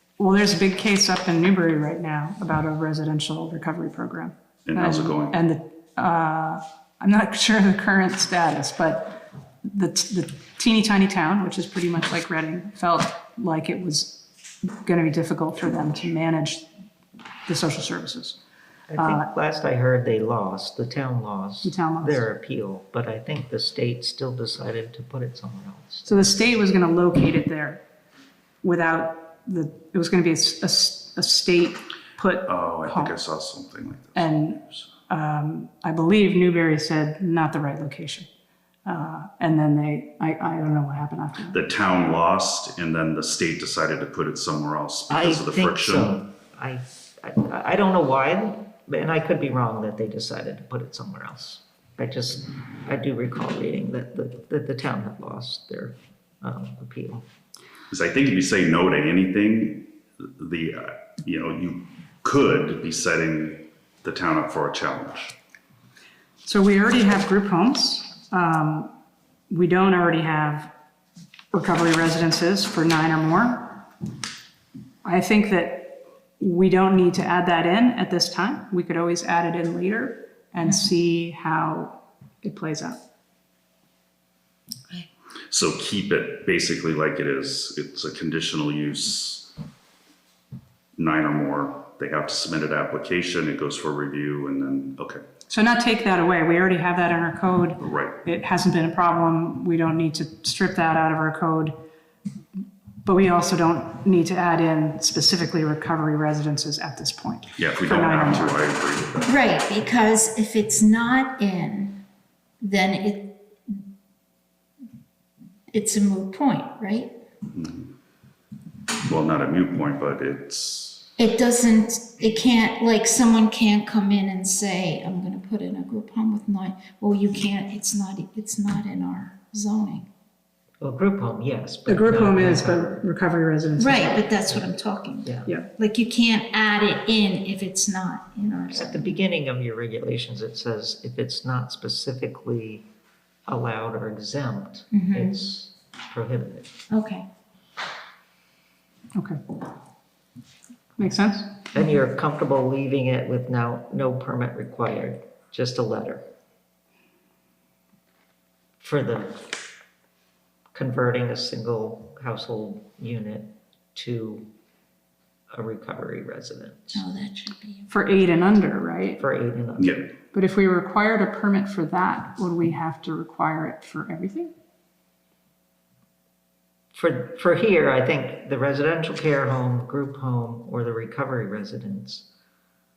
Well, there's a big case up in Newbury right now about a residential recovery program. And how's it going? And, the, uh, I'm not sure of the current status, but the, the teeny tiny town, which is pretty much like Reading, felt like it was going to be difficult for them to manage the social services. I think last I heard, they lost, the town lost. The town lost. Their appeal, but I think the state still decided to put it somewhere else. So the state was going to locate it there without the, it was going to be a, s- a s- a state put. Oh, I think I Huh. saw something like that. And um, I believe Newberry said not the right location. Uh, And then they, I, I don't know what happened after that. The town lost and then the state decided to put it somewhere else I because of the think friction. so. I, I, I don't know why, and I could be wrong that they decided to put it somewhere else. I just, I do recall reading that, the- that the town had lost their um, appeal. Because I think if you say no to anything, the, uh, you know, you could be setting the town up for a challenge. So we already have group homes. Um, We don't already have recovery residences for nine or more. I think that we don't need to add that in at this time. We could always add it in later and see how it plays out. So keep it basically like it is. It's a conditional use, nine or more. They have to submit an application, it goes for review, and then, okay, So not take that away. We already have that in our code. right. it hasn't been a problem, we don't need to strip that out of our code. But we also don't need to add in specifically recovery residences at this point. Yeah, if we For don't nine or have to, more. I agree with that. Right, because if it's not in, then it, it's a moot point, right? Well, not a mute point, but it's, It doesn't, it can't, like, someone can't come in and say, I'm gonna put in a group home with nine, well, you can't, it's not, it's not in our zoning. Well, group home, yes. The but group not home is, recovery. but recovery residences. Right, but that's what I'm talking about. Yeah. Yeah, Like, you can't add it in if it's not in our At the zoning. beginning of your regulations, it says if it's not specifically allowed or exempt, it's prohibited. Okay, okay. Makes sense? And you're comfortable leaving it with now, no permit required, just a letter? For the converting a single household unit to a recovery residence so that should be, For eight and under, right? for eight and up? yeah, But if we required a permit for that, would we have to require it for everything? For, for here, I think the residential care home, group home, or the recovery residence,